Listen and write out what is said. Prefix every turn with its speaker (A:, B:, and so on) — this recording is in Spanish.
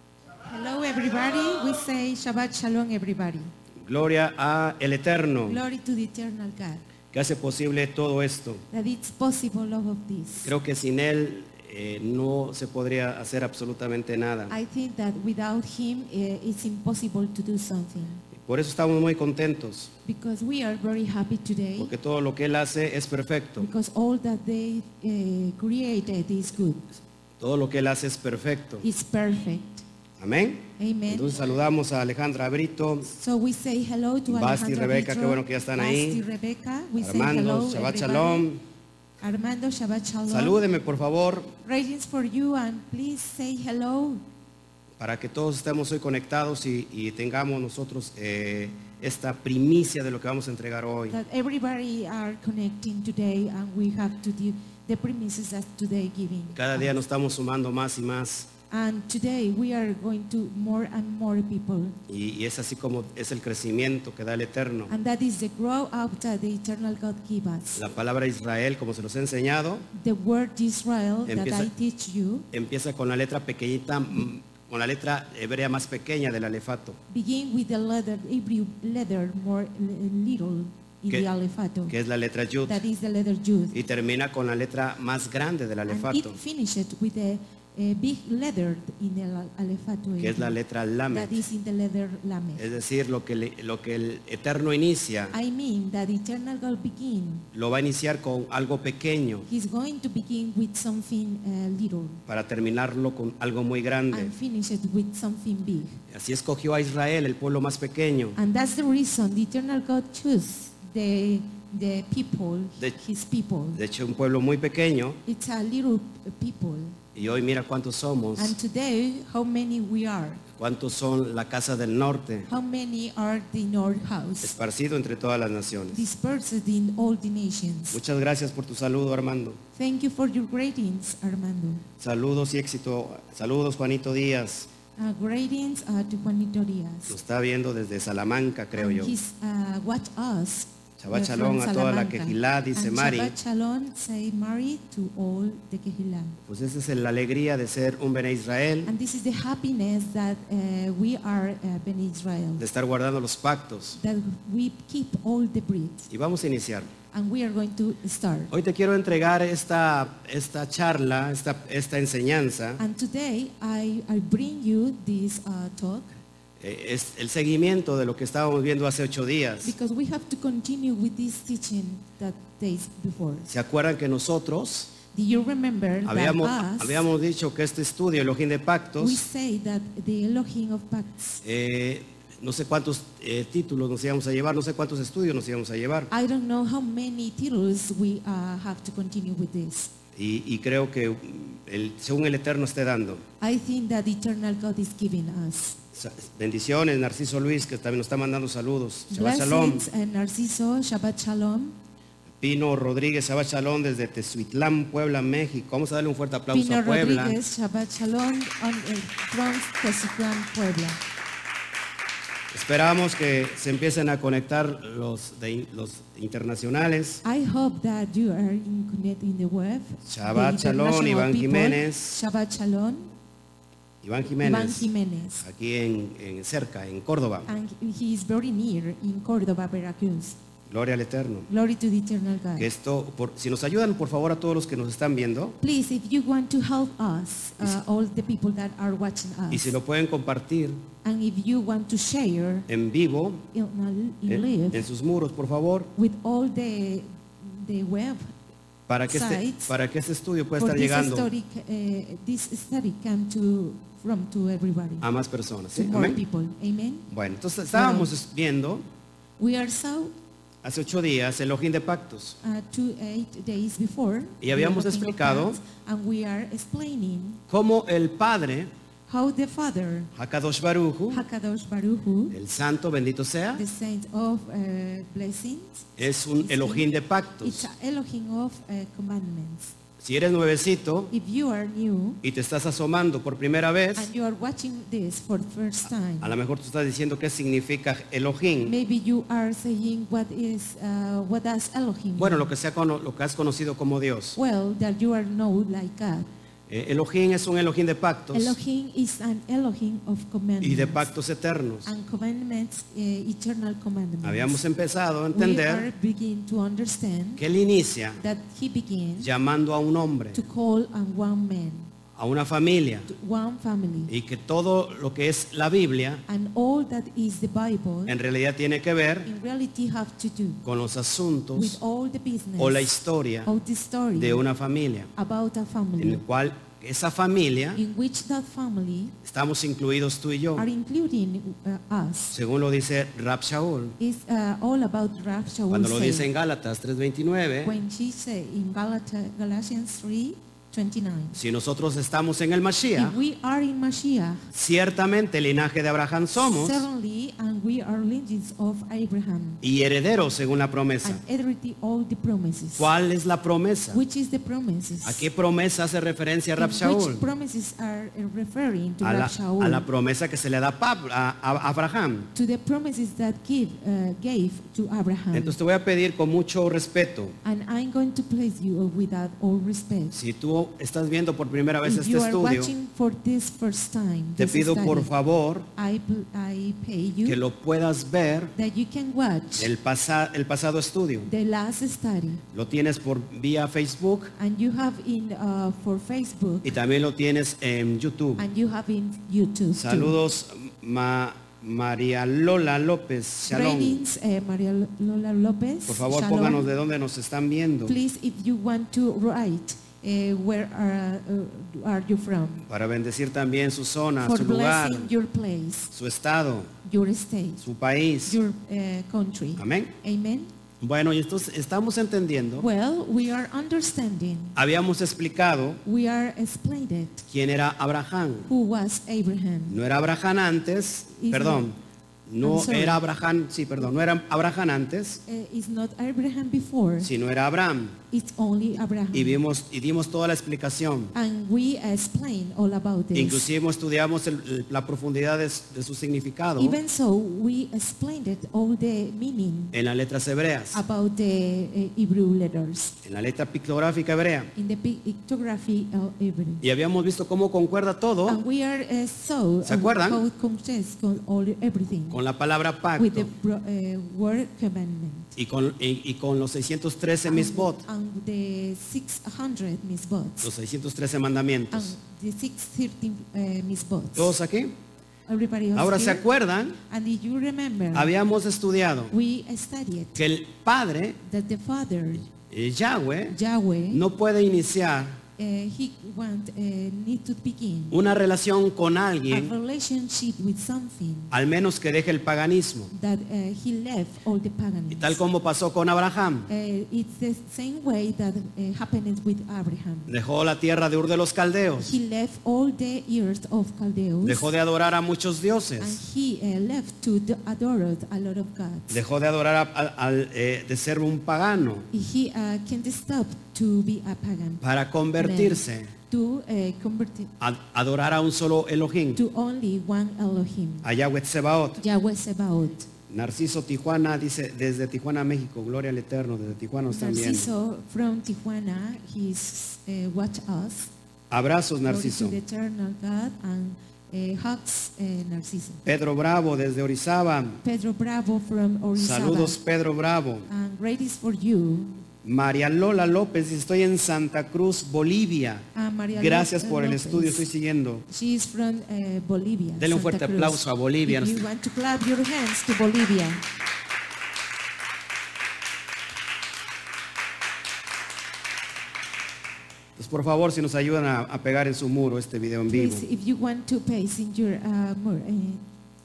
A: Hello, everybody. We say Shabbat Shalom, everybody.
B: Gloria a el Eterno
A: Glory to the eternal God
B: que hace posible todo esto.
A: that it's possible all of this.
B: Creo que sin Él eh, no se podría hacer absolutamente nada.
A: I think that without Him, eh, it's impossible to do something.
B: Por eso estamos muy contentos,
A: Because we are very happy today,
B: porque todo lo que Él hace es perfecto.
A: because all that they eh, created is good.
B: Todo lo que Él hace es perfecto.
A: It's perfect.
B: Amén.
A: Amen.
B: Entonces saludamos a Alejandra Brito,
A: So we say hello
B: Basti
A: to
B: y
A: Alejandra
B: Rebeca, qué
A: Vitro,
B: bueno que ya están
A: Basti
B: ahí.
A: y Rebeca, we say
B: Armando,
A: hello,
B: Shabbat
A: everybody.
B: Shalom.
A: Armando, Shabbat Shalom.
B: Salúdeme por favor
A: Greetings for you and please say hello
B: para que todos estemos hoy conectados y, y tengamos nosotros eh, esta primicia de lo que vamos a entregar hoy.
A: that everybody are connecting today and we have to do the premises that today giving.
B: Cada día nos estamos sumando más y más
A: And today we are going to more and more people.
B: y, y es así como es el crecimiento que da el Eterno.
A: And that is the grow up that the eternal God give us.
B: La palabra Israel, como se los he enseñado,
A: The word Israel that
B: Empieza-
A: I teach you
B: empieza con la letra pequeñita, mm, con la letra hebrea más pequeña del alefato,
A: begin with the letter, Hebrew letter more l- little in
B: Que-
A: the alfabeto.
B: que es la letra Yud,
A: That is the letter Yud.
B: y termina con la letra más grande del
A: And it
B: alefato,
A: finished with the eh, big letter in the alfabeto.
B: que es la letra
A: That
B: Lamed.
A: is in the letter Lamed.
B: Es decir, lo que, le- lo que el Eterno inicia,
A: I mean that eternal God begin.
B: lo va a iniciar con algo pequeño
A: He's going to begin with something uh, little
B: para terminarlo con algo muy grande.
A: and finish it with something big.
B: Así escogió a Israel, el pueblo más pequeño.
A: And that's the reason the eternal God choose the the people,
B: The-
A: his people.
B: De hecho, un pueblo muy pequeño.
A: it's a little people.
B: Y hoy mira cuántos somos,
A: And today, how many we are?
B: cuántos son la casa del norte,
A: How many are the North House?
B: esparcido entre todas las naciones.
A: Dispersed in all the nations.
B: Muchas gracias por tu saludo, Armando.
A: Thank you for your greetings, Armando.
B: Saludos y éxito. Saludos, Juanito Díaz.
A: Uh, greetings uh, to Juanito Díaz.
B: Lo está viendo desde Salamanca, creo
A: And
B: yo.
A: he's, uh, watch us.
B: Shabbat
A: We're from
B: shalom a toda la
A: Salamanca.
B: quejilá, dice
A: And
B: Mari.
A: Shabbat shalom, say Mari to all the quejilá.
B: Pues esa es la alegría de ser un Bene Israel,
A: And this is the happiness that uh, we are uh, Ben Israel,
B: de estar guardando los pactos.
A: that we keep all the breeds.
B: Y vamos a iniciar.
A: And we are going to start.
B: Hoy te quiero entregar esta, esta charla, esta, esta enseñanza,
A: And today I, I bring you this uh, talk
B: eh, es el seguimiento de lo que estábamos viendo hace ocho días.
A: because we have to continue with this teaching that days before.
B: ¿Se acuerdan que nosotros
A: Do you remember
B: habíamos,
A: that us,
B: habíamos dicho que este estudio, Elohim de
A: we
B: Pactos,
A: say that the Elohim of Pacts
B: eh, no sé cuántos eh, títulos nos íbamos a llevar, no sé cuántos estudios nos íbamos a llevar.
A: I don't know how many titles we uh, have to continue with this.
B: Y, y creo que mm, el- según el Eterno esté dando.
A: I think that eternal God is giving us.
B: Sa- Bendiciones, Narciso Luis, que también nos está mandando saludos. Shabbat Shalom.
A: Blessings and Narciso, Shabbat Shalom.
B: Pino Rodríguez, Shabbat Shalom desde Tezuitlán, Puebla, México. Vamos a darle un fuerte aplauso
A: Pino
B: a Puebla.
A: Rodriguez, Shabbat Shalom on, uh, from Teziclán, Puebla.
B: Esperamos que se empiecen a conectar los, de, los internacionales.
A: I hope that you are in connect in the web.
B: Shabbat
A: The
B: Shalom,
A: international
B: Iván
A: people.
B: Jiménez.
A: Shabbat Shalom,
B: Iván
A: Iván
B: Jiménez,
A: Jiménez. Ah.
B: aquí en, en cerca, en Córdoba.
A: And he is very near in Córdoba, Veracruz.
B: Gloria al Eterno.
A: Glory to the eternal God.
B: Que esto, por- si nos ayudan por favor a todos los que nos están viendo
A: Please, if you want to help us, uh, all the people that are watching us,
B: y si lo pueden compartir
A: and if you want to share
B: en vivo
A: in, in
B: en,
A: live
B: en sus muros, por favor,
A: with all the the web
B: para que este,
A: Sites.
B: para que este estudio pueda
A: for
B: estar
A: this
B: llegando
A: study, uh, this study come to from to everybody,
B: a más personas. ¿sí?
A: to more
B: Ah, eh, Amén.
A: people. Amen.
B: Bueno, entonces estábamos viendo
A: We are so
B: hace ocho días el ojín de pactos.
A: uh, two eight days before.
B: Y habíamos
A: we are talking
B: explicado-
A: about, and we are explaining
B: Cómo el Padre,
A: how the Father
B: Hakadosh Baruju,
A: Hakadosh Baruhu,
B: el Santo, bendito sea,
A: the Saint of uh, blessings.
B: Eh, es un Elohim de
A: It's
B: pactos.
A: a Elohim of uh, eh, commandments.
B: Si eres nuevecito
A: If you are new
B: y te estás asomando por primera vez,
A: and you are watching this for first time,
B: a lo mejor tú estás diciendo qué significa Elohim.
A: maybe you are saying what is uh, what does Elohim
B: Bueno,
A: mean?
B: lo que, sea cono- lo que has conocido como Dios.
A: well that you are know like God.
B: Eh, Elohim es un Elohim de pactos
A: Elohim is an Elohim
B: y
A: of
B: de
A: commandments
B: pactos eternos.
A: and commandments, eh, eternal commandments.
B: Habíamos empezado a
A: we are
B: entender
A: begin to understand
B: que Él inicia
A: that he begins
B: llamando a un hombre,
A: to call on one man,
B: a una familia,
A: to one family,
B: y que todo lo que es la Biblia
A: and all that is the Bible
B: en realidad tiene que ver
A: in reality have to do
B: con los
A: with
B: asuntos
A: all the business
B: o la historia
A: of the story
B: de una familia,
A: about a
B: en
A: family
B: el cual esa familia
A: in which that family
B: estamos incluidos tú y yo,
A: are including uh, us.
B: según lo dice Rab Shaul,
A: It's uh, all about rapture. we
B: cuando lo
A: say.
B: dice en Gálatas 3:29,
A: when she said in Galata, Galatians 3, 29,
B: si nosotros estamos en el
A: if
B: Mashiach,
A: we are in Mashiach,
B: ciertamente el linaje de Abraham somos
A: certainly, and we are legends of Abraham,
B: y herederos según la promesa.
A: and everything, all the promises.
B: ¿Cuál es la promesa?
A: Which is the promises?
B: ¿A qué promesa hace referencia
A: In
B: Rab Shaul?
A: Which promises are uh, referring to
B: A la,
A: Rab Shaul?
B: a la promesa que se le da a Pab- a- a Abraham.
A: to the promises that give, uh, gave to Abraham.
B: Entonces te voy a pedir con mucho respeto,
A: and I'm going to place you without all respect.
B: si tú estás viendo por primera vez
A: If
B: este
A: you are
B: estudio,
A: watching for this first time,
B: te
A: this
B: pido por
A: study,
B: favor
A: I, pl- I pay
B: que
A: you
B: lo puedas ver
A: that you can watch
B: el, pasa- el pasado estudio.
A: the last study,
B: Lo tienes por vía Facebook
A: and you have in uh, for Facebook,
B: y también lo tienes en YouTube.
A: and you have in YouTube. too.
B: Saludos Ma- María Lola López, Shalom.
A: Greetings, eh, María Lo- Lola López.
B: Por favor,
A: Shalom.
B: pónganos de dónde nos están viendo
A: Please, if you want to write, eh, where are, uh, are you from?
B: para bendecir también su zona,
A: For
B: su Ah, lugar,
A: blessing your place,
B: su estado,
A: your state,
B: su país.
A: your eh, country.
B: Amén.
A: Amen.
B: Bueno, y entonces estamos entendiendo
A: Well, we are understanding.
B: Habíamos explicado
A: We are explained it.
B: quién era Abraham.
A: Who was Abraham?
B: No era Abraham antes,
A: Isaac.
B: perdón,
A: I'm
B: no
A: sorry.
B: era Abraham, sí, perdón, no era Abraham antes,
A: Eh, it's not Abraham before.
B: sino era Abraham.
A: It's only Abraham.
B: Y vimos y dimos toda la explicación.
A: And we explain all about this.
B: Inclusive estudiamos el- el- la profundidad de, su- de su significado
A: Even so, we explained it all the meaning
B: en las letras hebreas,
A: about the eh, Hebrew letters
B: en la letra pictográfica hebrea.
A: in the pictography of Hebrew.
B: Y habíamos visto cómo concuerda
A: And
B: todo
A: we are uh, so
B: ¿Se acuerdan?
A: how it consists con all everything
B: con la palabra
A: with the
B: pacto
A: pro- eh, word commandment.
B: y con, y- y con los
A: Ah,
B: 613 misbot,
A: And the 600
B: los
A: misbots.
B: 613
A: And
B: mandamientos.
A: the 613 uh, misbots.
B: ¿Todos aquí?
A: Everybody else
B: Ahora se
A: here?
B: acuerdan
A: And if you remember,
B: habíamos estudiado
A: we studied
B: que el Padre,
A: that the Father,
B: eh, Yahweh,
A: Yahweh,
B: no puede iniciar
A: uh, he want, uh, need to begin
B: una relación con
A: a
B: alguien
A: relationship with something
B: al menos que deje el paganismo.
A: that uh, he left all the
B: Y
A: pagans.
B: tal como pasó con Abraham,
A: Eh, it's the same way that eh, happened with Abraham.
B: dejó la tierra de Ur de los Caldeos,
A: He left all the earth of Chaldeus
B: dejó de adorar a muchos
A: and
B: dioses,
A: he eh, left to the- adore a lot of gods.
B: dejó de adorar a- a- al, eh, de ser un pagano
A: He uh, can't stop to be a pagan.
B: para convertirse,
A: To eh, convert it
B: a adorar a un solo Elohim,
A: to only one Elohim,
B: a Yahweh Tsebaot.
A: Yahweh Sebaot.
B: Narciso Tijuana dice desde Tijuana, México, gloria al Eterno, desde Tijuana nos están viendo.
A: Narciso from Tijuana, he's eh, watch us.
B: Abrazos,
A: Glory
B: Narciso.
A: to the eternal God and eh, hugs eh, Narciso.
B: Pedro Bravo desde Orizaba.
A: Pedro Bravo from Orizaba.
B: Saludos, Pedro Bravo.
A: And greatest for you.
B: María Lola López, dice, estoy en Santa Cruz, Bolivia.
A: Ah, María
B: Gracias
A: López-
B: por el
A: López.
B: estudio, estoy siguiendo.
A: She is from eh, Bolivia.
B: Dele un
A: Santa
B: fuerte
A: Cruz.
B: aplauso a Bolivia.
A: If you want to clap your hands to Bolivia.
B: Entonces, Pues, por favor, si nos ayudan a, a pegar en su muro este video en vivo,
A: Please, if you want to place in your uh, more, eh,